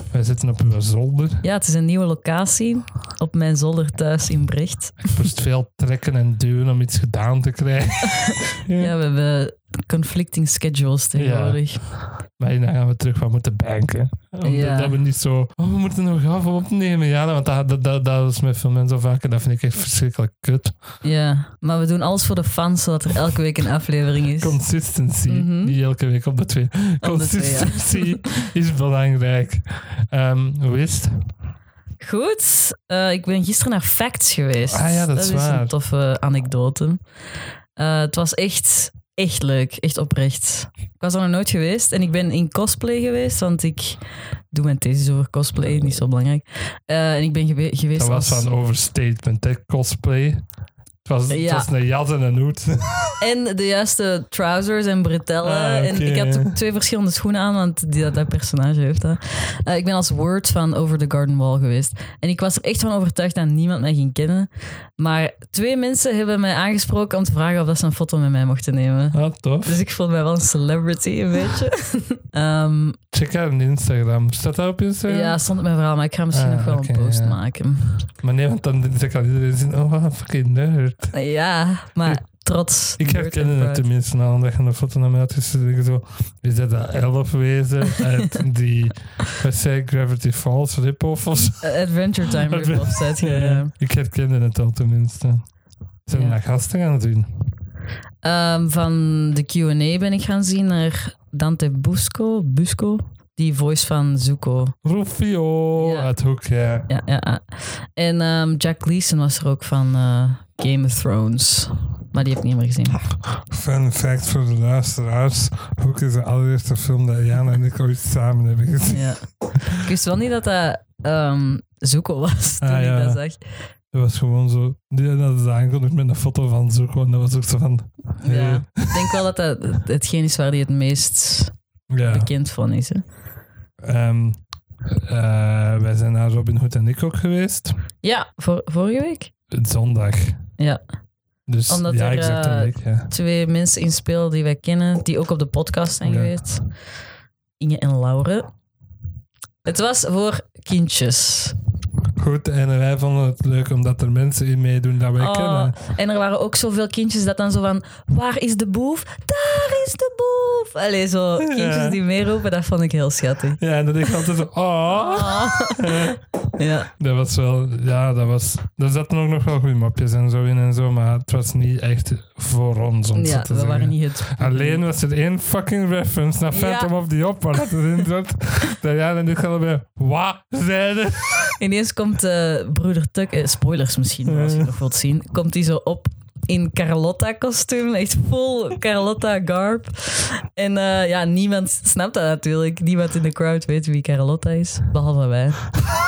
Wij zitten op uw zolder. Ja, het is een nieuwe locatie op mijn zolder thuis in Brecht. Ik moest veel trekken en duwen om iets gedaan te krijgen. Ja, we hebben conflicting schedules tegenwoordig. Maar hierna gaan we terug wat moeten banken. Omdat Ja. dat we niet zo... Oh, we moeten nog af opnemen, Jana. Want dat, dat, dat, dat is met veel mensen vaak en dat vind ik echt verschrikkelijk kut. Ja. maar we doen alles voor de fans, zodat er elke week een aflevering is. Consistency. Mhm. Niet elke week op de twee. Op de twee, ja. Consistency is belangrijk. Ehm, hoe is het? Goed, eh, ik ben gisteren naar Facts geweest. Ah ja, dat is waar. een toffe anekdote. Eh, het was echt, echt leuk, echt oprecht. Ik was er nog nooit geweest en ik ben in cosplay geweest, want ik doe mijn thesis over cosplay, niet zo belangrijk. Eh, en ik ben gewe- geweest Dat was als- van overstatement, hè? cosplay. Het was, het Ja. was een jas en een hoed. En de juiste trousers en bretellen. Ah, oké. En ik had ook twee verschillende schoenen aan, want die, dat, dat personage heeft dat. Eh, ik ben als Word van Over the Garden Wall geweest. En ik was er echt van overtuigd dat niemand mij ging kennen. Maar twee mensen hebben mij aangesproken om te vragen of dat ze een foto met mij mochten nemen. Ah, tof. Dus ik voelde mij wel een celebrity, een beetje. Ehm, Check haar op Instagram. Staat dat op Instagram? ja, stond op mijn verhaal, maar ik ga misschien Ah, nog wel oké, een post ja. maken. Maar nee, want dan zeg ik al iedereen zien, oh, wat een fucking nerd. Ja, maar trots. Ik herken Word en het proud. tenminste al, omdat je een foto naar mij had gestuurd. Ik zo, is dat een elfwezen uit die, wat zei ik, Gravity Falls rip-off of zo? Eh, Adventure Time rip-off, zei je, ja. Ik herkende het al tenminste. Zijn we Ja. naar gasten gaan doen? Ehm, van de Q&A ben ik gaan zien naar Dante Busco, Busco die voice van Zuko. Rufio Ja. uit Hoek, ja. Ja, ja, ja. En ehm, Jack Leeson was er ook van eh, Game of Thrones. Maar die heb ik niet meer gezien. Fun fact voor de luisteraars. Hoek is de allereerste film dat Jana en ik ooit samen hebben gezien. Ja. Ik wist wel niet dat dat ehm, Zuko was toen Ah, ja. ik dat zag. Dat was gewoon zo... Die dat is aangekondigd met een foto van zo gewoon. Dat was ook zo van... hey. Ja. Ik denk wel dat dat hetgeen is waar hij het meest Ja. bekend van is. Hè? Ehm, eh, wij zijn naar Robin Hood en ik ook geweest. Ja, vor- vorige week. Zondag. Ja. Dus Omdat ja, er, exact een eh, week, ja. twee mensen in speel die wij kennen, die ook op de podcast zijn Ja. geweest. Inge en Laure. Het was voor kindjes. Goed, en wij vonden het leuk omdat er mensen in meedoen dat wij Oh, kennen. en er waren ook zoveel kindjes dat dan zo van... Waar is de boef? Daar is de boef! Allee, zo Ja. kindjes die meeroepen, dat vond ik heel schattig. Ja, en dat ik altijd zo... Oh. Ah. ja. Dat was wel, ja, dat was. Er zaten ook nog wel goede mapjes en zo in en zo, maar het was niet echt voor ons. Om het zo ja, te we zeggen. waren niet het... Alleen was er één fucking reference naar Ja. Phantom of the Opera dat erin zat. dat Jan en ik allebei, wat zeiden? Ineens komt eh, broeder Tuck... eh, spoilers misschien, maar als je het nog wilt zien. Komt hij zo op in Carlotta-kostuum. Echt vol Carlotta-garb. En eh, ja, niemand snapt dat natuurlijk. Niemand in de crowd weet wie Carlotta is. Behalve wij.